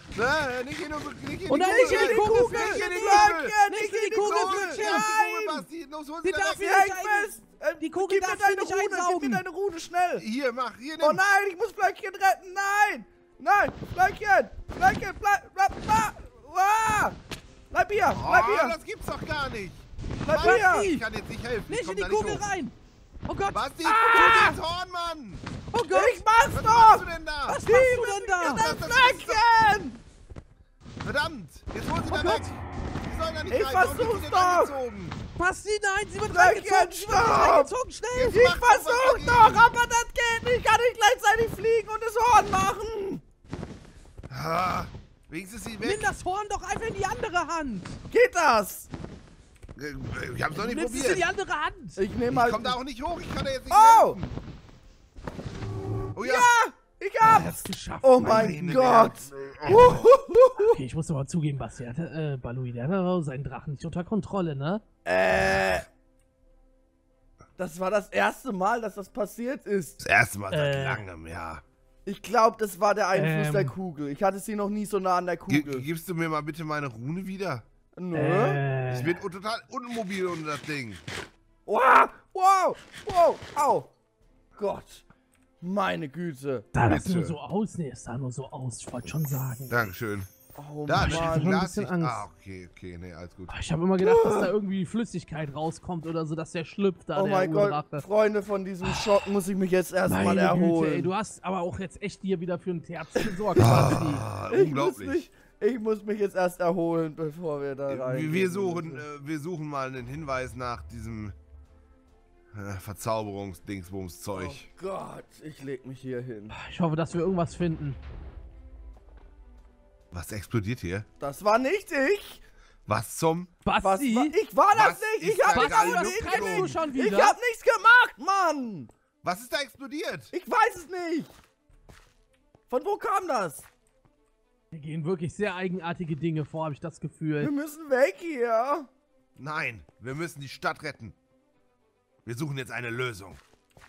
Ne, nicht in, die- nicht in Und die dann Kugel. nicht in die Kugel, Nicht in die Kugel. nicht in die Kugel, in die! Kugel, Die darf nicht fest! Ähm, Die Kugel darf nicht Rune, gib einsaugen. mir deine Rune, schnell! Hier, mach, hier, Oh nimm. nein, ich muss Flöckchen retten! Nein! Nein! Flöckchen! Flöckchen, bleib! Bleib! Bleib, bleib hier! Bleib Oh, hier! das gibt's doch gar nicht. Bleib hier! Ich kann jetzt nicht helfen. ich Nicht in die Kugel rein! Oh Gott! Basti, Ah! ins Horn, Mann. Oh Gott! Ich mach's Was machst du doch! denn da? Was machst du denn da? Das- das- Flöckchen! Verdammt, jetzt hol sie Oh da Gott. weg. Sie sollen da nicht Ich rein. Versuch's doch. Basti, nein! Sie wird reingezogen! Sie wird reingezogen! Schnell! Jetzt Ich doch was versuch doch, aber das geht nicht! Ich kann nicht gleichzeitig fliegen und das Horn machen! Ah, wenigstens sie Nimm weg. das Horn doch einfach in die andere Hand! Geht das? Äh, Ich hab's noch nicht es in die probiert. andere Hand! Ich nehme Ich mal. komm da auch nicht hoch. Ich kann da jetzt nicht Oh! helfen. Oh ja. Ja! Ich hab's! Geschafft! Oh mein Gott! Okay, ich muss aber zugeben, Basti, hatte, äh, Balui, der hat aber seinen Drachen nicht unter Kontrolle, ne? Äh. Das war das erste Mal, dass das passiert ist. Das erste Mal seit Äh. langem, ja. Ich glaube, das war der Einfluss Ähm. der Kugel. Ich hatte sie noch nie so nah an der Ge Kugel. gibst du mir mal bitte meine Rune wieder? Nö. Äh, Ich bin total unmobil unter das Ding. Wow! Wow! Wow! Au! Gott! Meine Güte! sah das nur so aus? Nee, es sah nur so aus, ich wollte schon sagen. Dankeschön. Oh Da, Mann. Ich hab ist ein bisschen Ich, Angst. ah, okay, okay, nee, alles gut. Ah, Ich habe immer gedacht, dass da irgendwie Flüssigkeit rauskommt oder so, dass der schlüpft da, Oh der mein Gott. Freunde, von diesem Schock muss ich mich jetzt erstmal erholen. Güte, ey, du hast aber auch jetzt echt dir wieder für einen Terz gesorgt. Ah, ich, muss unglaublich. Ich muss mich jetzt erst erholen, bevor wir da rein. Wir, wir, suchen, äh, wir suchen mal einen Hinweis nach diesem äh, Verzauberungsdingsbums-Zeug. Oh Gott, ich leg mich hier hin. Ich hoffe, dass wir irgendwas finden. Was explodiert hier? Das war nicht ich! Was zum? Was Basti, war, ich war das Was nicht! Ich hab da nicht gerade auf los? den kannst gelegt. du schon Ich hab nichts gemacht, Mann! Was ist da explodiert? Ich weiß es nicht! Von wo kam das? Hier gehen wirklich sehr eigenartige Dinge vor, habe ich das Wir Gefühl. müssen weg hier! Nein, wir müssen die Stadt retten. Wir suchen jetzt eine Lösung.